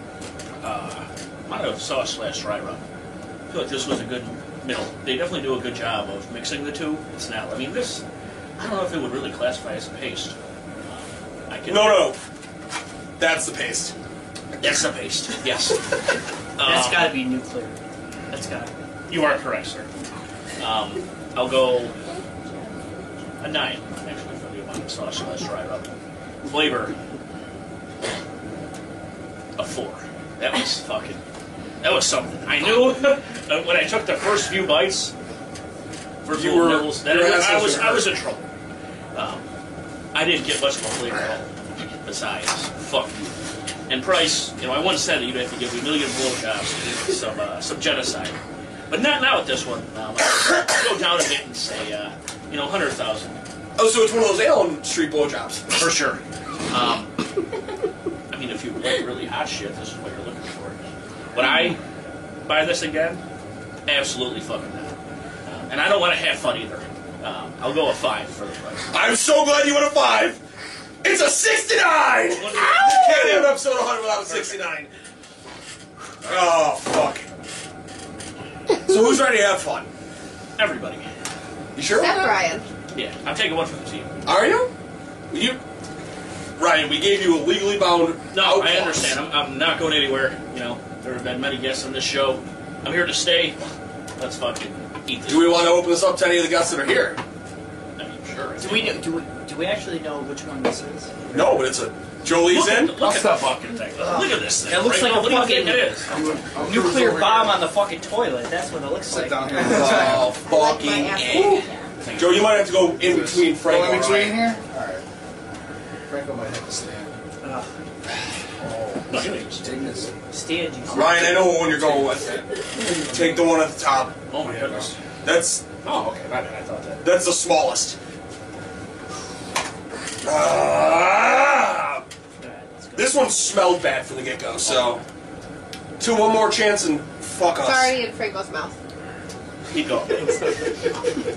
Uh, amount of sauce slash dry rub. I feel like this was a good middle. They definitely do a good job of mixing the two. It's not. I mean, this. I don't know if it would really classify as a paste. Uh, I can, No, no, that's the paste. That's a paste. Yes. That's Um, gotta be nuclear. That's gotta. You are correct, sir. Um, I'll go a nine, actually, for the amount of sauce slash dry rub. Flavor, a four. That was fucking, that was something. I knew uh, when I took the first few bites, first You little were- nibbles, that your I was- assholes were I was, I was in trouble. Um, I didn't get much of a flavor at all. Besides, fuck you. And Price, you know, I once said that you'd have to give me a million blowjobs to some, uh, some genocide. But not now with this one. Um, I'll go down a bit and say, uh, you know, 100,000. Oh, so it's one of those Allen Street blowjobs. For sure. Um, I mean, if you like really hot shit, this is what you're looking for. Would I buy this again? Absolutely fucking not. Um, and I don't want to have fun either. Um, I'll go a five for the price. I'm so glad you went a five. It's a 69. You can't have an episode 100 without a 69. Oh fuck. So who's ready to have fun? Everybody. You sure? Except Ryan. Yeah, I'm taking one for the team. Are you? You, Ryan? We gave you a legally bound. No, I outclass. understand. I'm, I'm not going anywhere. You know, there have been many guests on this show. I'm here to stay. Let's fucking eat this. Do we want to open this up to any of the guests that are here? I mean, sure. Do we know, do we do we actually know which one this is? No, but it's a Jolie's Look at, in. look I'll at stop. the fucking thing. Look at this thing. It looks right? like a What do you think fucking- it is? I'm gonna- I'm gonna Nuclear go bomb here. on the fucking toilet. That's what it looks Sit like. down here. Oh I like fucking! my apple. A. Yeah. Joe, you might have to go in between Frank. Go in and between Ryan. here? Alright. Franco might have to stand. Ugh, Oh. No, here it is. Take this. stand you. Ryan, I know what one you're going with. Take the one at the top. Oh my goodness. That's Oh, okay. My bad. I thought that. That's the smallest. Ah! Alright, let's go. this one smelled bad from the get go, so. Two, one more chance and fuck It's us. already in Franco's mouth. Keep going.